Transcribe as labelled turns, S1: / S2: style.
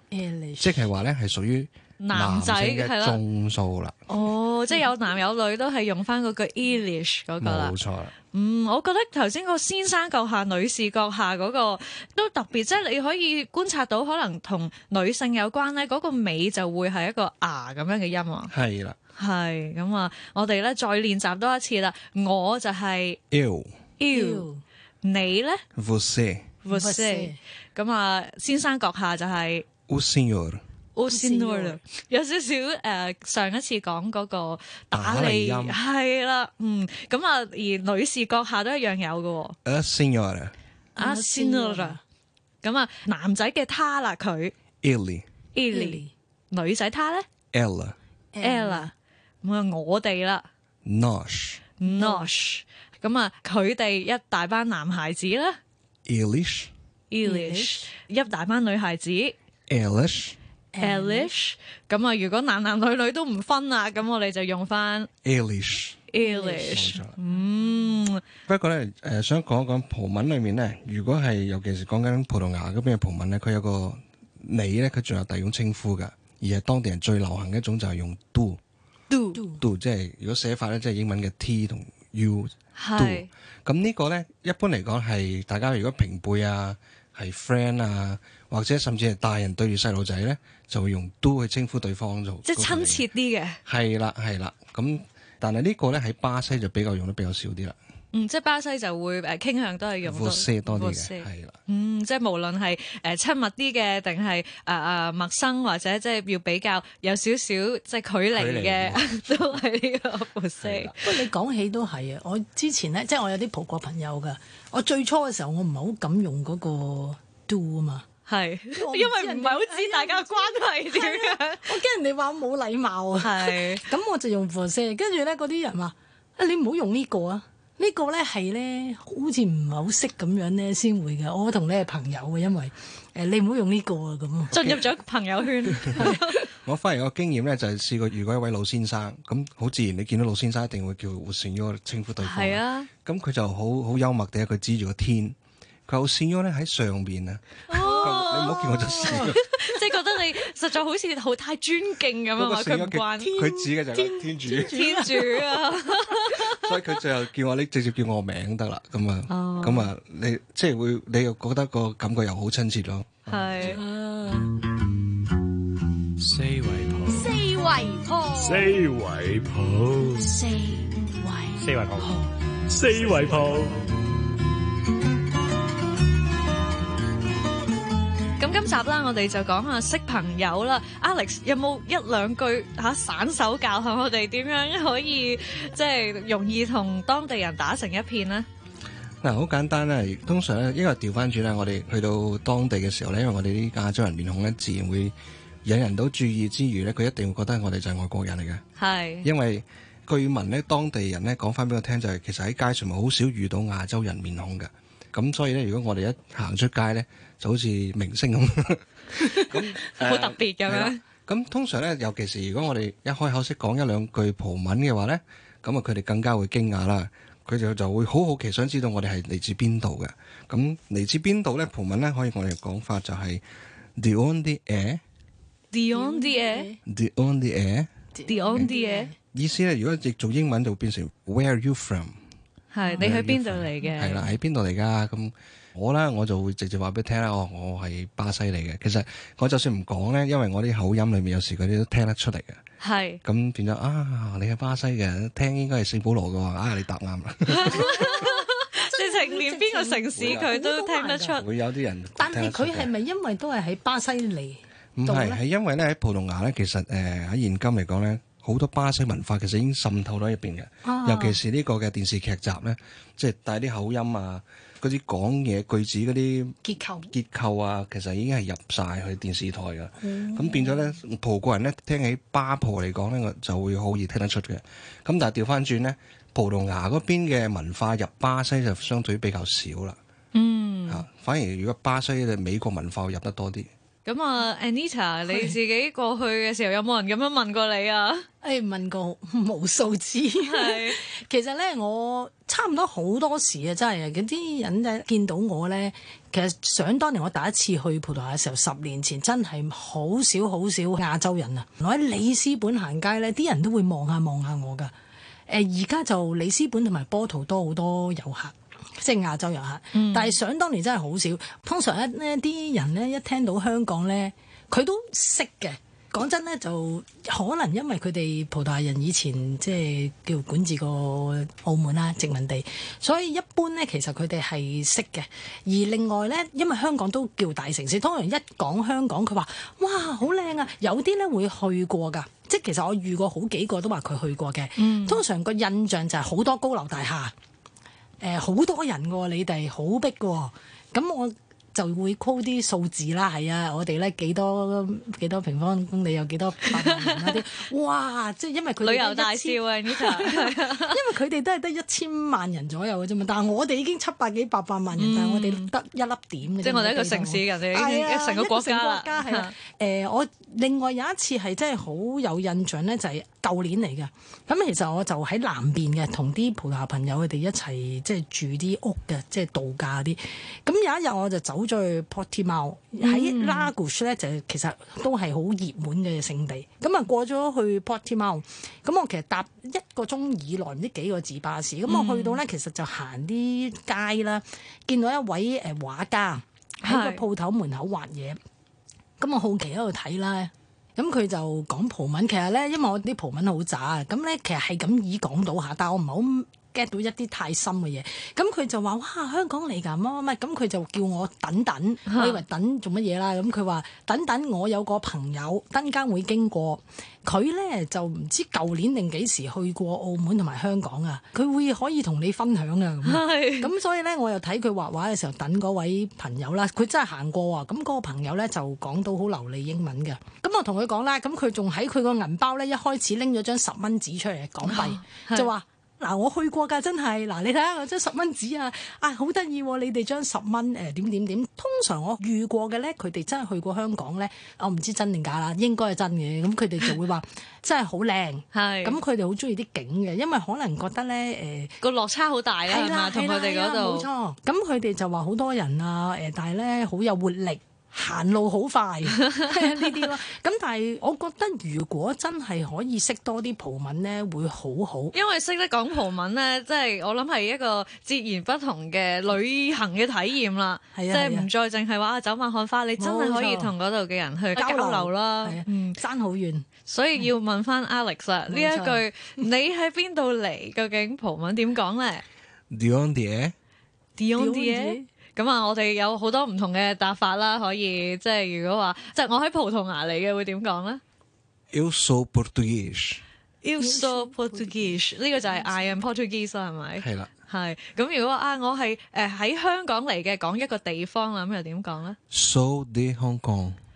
S1: 即係話呢係屬於
S2: 男仔
S1: 性
S2: 係
S1: 嘅
S2: 啦
S1: 眾數啦，
S2: 哦，即係有男有女都係用翻嗰句 Elish 嗰個啦
S1: 冇。錯啦。
S2: 嗯，我覺得頭先個先生閣下、女士閣下嗰個都特別，即係你可以觀察到可能同女性有關咧，嗰個尾就會係一個牙咁樣嘅音啊。
S1: 係啦
S2: 係咁啊，我哋咧再練習多一次啦。我就係
S1: Eu,
S2: you，你咧
S1: você,
S2: você，咁啊，先生閣下就係
S1: o senhor
S2: o s i n o r 有少少誒、呃上一次講嗰個打
S1: 打
S2: 理
S1: 理音
S2: 係啦，嗯，咁啊，而女士閣下都一樣有嘅喎。
S1: a senhora,
S2: 阿 s i n o r 咁啊，男仔嘅他啦，佢
S1: ele,
S2: Eli，女仔他咧
S1: ela,
S2: Ella，咁啊，我哋啦
S1: nós,
S2: Nosh，咁啊，佢哋一大班男孩子啦
S1: eles,
S2: Elish，一大班女孩子
S1: elas,
S2: Elish，咁啊，如果男男女女都唔分啦，咁我哋就用翻
S1: eles。
S2: Elish，
S1: 冇錯啦
S2: 嗯，
S1: 不過咧，誒、想講一講葡文裏面咧，如果係尤其是講緊葡萄牙嗰邊嘅葡文咧，佢有個你咧，佢仲有第二種稱呼㗎，而係當地人最流行嘅一種就係用 do
S2: Do
S1: do，即係如果寫法咧，即係英文嘅 t 同 u。
S2: 係。
S1: 呃咁呢個咧，一般嚟講係大家如果平輩啊，係 friend 啊，或者甚至係大人對住細路仔咧，就會用 do 去稱呼對方做。
S2: 即係親。切啲嘅，
S1: 係啦，係啦。咁但係呢個咧喺巴西就比較用得比較少啲啦，
S2: 嗯，即係巴西就會誒傾向都係用到
S1: você 多啲
S2: você
S1: 嘅，係啦。
S2: 嗯，即係無論係誒親密啲嘅，定係誒誒陌生，或者即係要比較有少少即係距離嘅， 都係呢個模
S1: 係
S2: 式
S1: 啦。
S3: 不過你講起都係啊！我之前咧，即係我有啲葡國朋友噶，我最初嘅時候我唔係好敢用嗰個 do 啊嘛，
S2: 係，
S3: 我唔知
S2: 因為唔係好知大家嘅關係點樣。
S3: 我驚人哋話我冇禮貌啊，
S2: 係
S3: 咁我就用 você，跟住咧嗰啲人話：啊，你唔好用呢個啊！呢個咧係咧，好似唔係好識咁樣咧先會嘅。我同你係朋友嘅，因為誒、你唔好用呢個啊咁啊。
S2: 進入咗朋友圈，
S1: 我反而個經驗咧，就係試過遇過一位老先生，咁好自然你見到老先生一定會叫活善咗稱呼對方。
S2: 係，啊，
S1: 咁佢就好好幽默地，佢指住個天，佢好善咗咧喺上邊啊！
S2: 哦
S1: 佢話你唔好叫我做善咗，
S2: 即係覺得你實在好似好太尊敬咁啊
S1: 嗰
S2: 嘛，
S1: 個
S2: 佢
S1: 善
S2: 唔
S1: 咗佢
S2: 慣
S1: 佢指嘅就係個天主，
S2: 天主啊，
S1: 所以佢最後叫我你直接叫我名得啦，咁啊，
S2: 哦
S1: 咁啊，你即係會你又覺得個感覺又好親切咯。
S2: 係
S4: 四圍葡，
S5: 四圍婆，
S4: 四圍葡，
S5: 四圍
S4: 四圍葡，四圍葡，
S2: 咁今集啦，我哋就講下識朋友啦。Alex 有冇一兩句嚇、啊散手教下我哋點樣可以即係容易同當地人打成一片呢？
S1: 嗱，好簡單啦。通常咧，因為調翻轉啊咧，我哋去到當地嘅時候咧，因為我哋啲亞洲人面孔咧，自然會引人到注意之餘咧，佢一定會覺得我哋就係外國人嚟嘅。
S2: 係
S1: 因為據聞咧，當地人咧講翻俾我聽就係、其實喺街上面好少遇到亞洲人面孔嘅。咁所以咧，如果我哋一行出街咧，就好似明星咁。咁
S2: 好特別咁
S1: 係
S2: 樣
S1: 啦，咁通常咧，尤其是如果我哋一開口識講一兩句葡文嘅話咧，咁啊佢哋更加會驚訝啦。佢就就會好好奇，想知道我哋係嚟自邊度嘅。咁嚟自邊度咧？葡文咧，可以我哋講法就係 the only air，the
S2: d e o n d i e
S1: only air。
S2: d e o n d i e
S1: 意思咧，如果譯做英文就變成 Where are you from？
S2: 係你去邊度嚟嘅？
S1: 係啦，喺邊度嚟㗎？咁我咧我就會直接話俾你聽啦，哦，我係巴西嚟嘅。其實我就算唔講咧，因為我啲口音裏面有時佢哋都聽得出嚟嘅。
S2: 係，
S1: 咁變咗啊，你係巴西嘅，聽應該係聖保羅嘅喎。啊，你答啱 啦。
S2: 直情連邊個城市佢都聽得出。
S1: 會有啲人
S3: 但
S1: 聽得
S3: 係
S1: 出嘅
S3: 佢係咪因為都係喺巴西嚟
S1: 唔
S3: 到
S1: 係係
S3: 咧？
S1: 因為咧喺葡萄牙咧，其實誒喺、現今嚟講咧，好多巴西文化其實已經滲透咗入邊嘅，
S3: 啊
S1: 尤其是呢個嘅電視劇集咧，即係帶啲口音啊，嗰啲講嘢句子嗰啲。
S3: 結構
S1: 結構啊，其實已經係入晒去電視台㗎，咁、
S2: 嗯
S1: 變咗咧葡國人咧聽起巴葡嚟講咧，我就會好易聽得出嘅。咁但係調翻轉咧，葡萄牙嗰邊嘅文化入巴西就相對比較少啦，
S2: 嗯，
S1: 嚇、反而如果巴西嘅美國文化入得多啲。
S2: 咁啊，Anita，你自己過去嘅時候有冇人咁樣問過你啊？
S3: 誒問過無數次，
S2: 係
S3: 其實咧我差唔多好多時啊，真係嗰啲人咧見到我咧，其實想當年我第一次去葡萄牙嘅時候，十年前真係好少好少亞洲人啊！我喺里斯本行街咧，啲人都會望下望下我㗎。誒而家就里斯本同埋波圖多好多遊客。即係亞洲遊客，但係想當年真係好少。通常一呢啲人呢，一聽到香港呢，佢都識嘅。講真呢，就可能因為佢哋葡萄牙人以前即係叫管治過澳門啦殖民地，所以一般呢，其實佢哋係識嘅。而另外呢，因為香港都叫大城市，通常一講香港，佢話哇好靚啊，有啲呢會去過㗎。即係其實我遇過好幾個都話佢去過嘅。通常個印象就係好多高樓大廈。誒呃好、多人㗎喎，你哋好逼㗎喎，咁我就會 call 啲數字啦，係啊，我哋咧幾多幾多平方公里有幾多百萬人 嗰啲，哇！即係因為佢哋
S2: 旅遊
S3: 得
S2: 大
S3: 一
S2: 笑
S3: 千
S2: 啊，Anita，
S3: 因為佢哋都係得一千萬人左右嘅啫嘛，但係我哋已經七百幾八百萬人，但係我哋得一粒點嘅啫。
S2: 嗯即係我哋一個城市
S3: 地方
S2: 人哋已經
S3: 係啊
S2: 一成個國家啦
S3: 一個成國家係啊誒，我另外有一次係真係好有印象咧，就係舊年嚟嘅。咁其實我就喺南邊嘅，同啲葡萄牙朋友佢哋一齊即係住啲屋嘅，即係度假啲。咁有一日我就走咗去 Portimao，喺 Lagos 咧就其實都係好熱門嘅聖地。咁啊過咗去 Portimao，咁我其實搭一個鐘以內唔知幾個字巴士，咁我去到咧其實就行啲街啦，見到一位誒畫家喺
S2: 係
S3: 個鋪頭門口畫嘢。咁我好奇喺度睇啦。咁佢就講葡文，其實咧，因為我啲葡文好渣啊，咁咧其實係咁以講到下，但係我唔係好 get 到一啲太深嘅嘢。咁佢就話：哇，香港嚟㗎，乜乜乜。咁佢就叫我等等，我以為等做乜嘢啦。咁佢話：等等，我有個朋友，陣間會經過，佢咧就唔知舊年定幾時去過澳門同埋香港啊，佢會可以同你分享啊。咁
S2: 係
S3: 咁所以咧，我又睇佢畫畫嘅時候，等嗰位朋友啦，佢真係行過喎。咁、嗰個朋友咧就講到好流利英文嘅。咁我同佢講啦，咁佢仲喺佢個銀包咧，一開始拎咗張十蚊紙出嚟港幣，就話。嗱，我去過㗎，真係嗱，你睇下我張十蚊紙啊，啊，好得意喎！你哋張十蚊誒點點點，通常我遇過嘅咧，佢哋真係去過香港咧，啊我唔知真定假啦，應該係真嘅。咁佢哋就會話真係好靚，
S2: 係
S3: 咁佢哋好中意啲景嘅，因為可能覺得呃咧誒。
S2: 個落差好大啦，係
S3: 係
S2: 嘛？
S3: 啦，
S2: 同佢哋嗰
S3: 係
S2: 度
S3: 啦冇錯。咁佢哋就話好多人啊，誒，但係咧好有活力。行路好 快呢啲咯，咁但係我覺得如果真係可以識多啲葡文咧，會好好。
S2: 因為識得講葡文咧，即係我諗係一個截然不同嘅旅行嘅體驗啦。
S3: 係
S2: 即
S3: 啊
S2: 係
S3: 係啊
S2: 唔再淨係話啊走馬看花，你真係可以
S3: 冇錯
S2: 同嗰度嘅人去交流啦
S3: 係。啊
S2: 嗯，
S3: 爭好遠。
S2: 所以要問翻 Alex 啦，
S3: 冇錯
S2: 呢一句你喺邊度嚟？究竟葡文點講咧
S1: d o n d i e
S2: d i o n d i e
S3: Dionde
S2: 咁啊，我哋有好多唔同嘅答法啦，可以即係如果話，即係我喺葡萄牙嚟嘅，會點講咧
S1: Eu sou português，
S2: ？Eu sou Portuguese，呢個就係 I am Portuguese 啦，係咪？
S1: 係啦
S2: 係咁，如果啊，我係誒喺香港嚟嘅，講一個地方啦，咁又點講咧
S1: ，sou de Hong Kong，sou